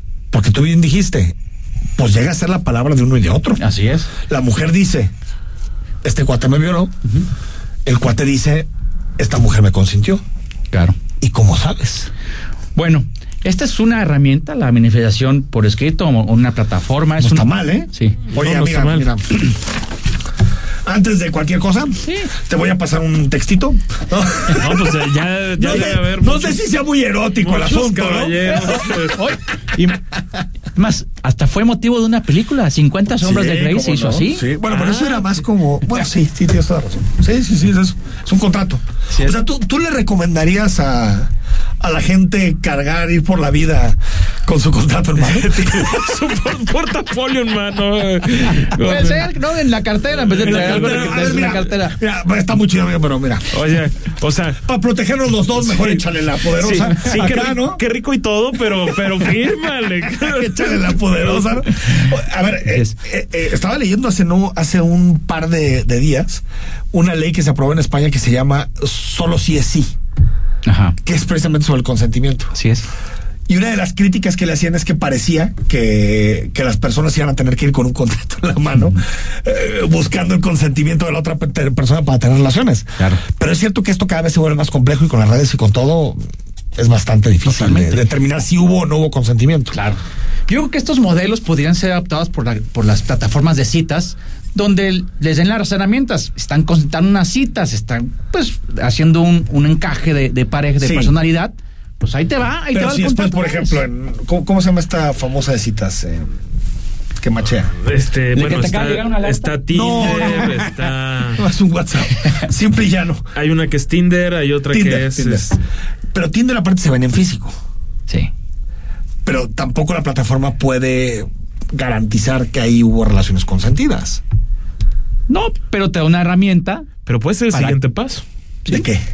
Porque tú bien dijiste, pues llega a ser la palabra de uno y de otro. Así es. La mujer dice, este cuate me violó. El cuate dice, esta mujer me consintió. Claro. ¿Y cómo sabes? Bueno, esta es una herramienta, la manifestación por escrito o una plataforma. Es No está una- mal, ¿eh? Sí. Oye, No, amiga, no está mal. mira. Antes de cualquier cosa, te voy a pasar un textito. No, pues ya, ya, No, ya debe sé, haber no muchos- sé si sea muy erótico el muchos asunto, ¿no? caballeros, pues. Hoy, y- más, hasta fue motivo de una película, 50 sombras Sí, de Grey se cómo hizo no. así. Sí, Bueno, pero Ah. eso era más como. Bueno, sí, sí, tienes toda la razón. Sí, sí, sí, es eso. Es un contrato. Sí, o es. sea, ¿tú, tú le recomendarías a, a la gente cargar, ir por la vida con su contrato en mano. Su por- portafolio en mano. eh. Puede ser, Pues, eh, no, en la cartera, en vez de En la traer algo cartera. A ver, en la mira, cartera. mira, bueno, está muy chido, amigo, pero mira. Oye, o sea, Para protegernos los dos, mejor échale la sí, poderosa. sí, qué, Acá, ri- ¿no? qué rico y todo, pero, pero fírmale. Échale la poderosa. ¿no? A ver, eh, Yes. eh, eh, estaba leyendo hace, no, hace un par de, de días una ley que se aprobó en España que se llama Solo si es sí. Ajá, que es precisamente sobre el consentimiento. así es. Y una de las críticas que le hacían es que parecía que, que las personas iban a tener que ir con un contrato en la mano eh, buscando el consentimiento de la otra pe- te- persona para tener relaciones. Claro. Pero es cierto que esto cada vez se vuelve más complejo y con las redes y con todo es bastante difícil de- Totalmente. determinar si hubo o no hubo consentimiento. Claro. Yo creo que estos modelos podrían ser adaptados por, la- por las plataformas de citas, donde el- les den las herramientas. Están consultando unas citas, están pues haciendo un, un encaje de, de pareja, de Sí. personalidad. Pues ahí te va, ahí te Pero va si el después, contacto. por ejemplo, en, ¿cómo, cómo se llama esta famosa de citas? Eh, que machea. Este, que bueno, te acaba de llegar una está, alerta. está Tinder, No. está. No, es un WhatsApp. Simple y llano. Hay una que es Tinder, hay otra Tinder, que es. Tinder. es- Pero Tinder aparte se vende en físico. Sí. Pero tampoco la plataforma puede garantizar que ahí hubo relaciones consentidas. No, pero te da una herramienta. pero puede ser el Para- siguiente paso. ¿De qué?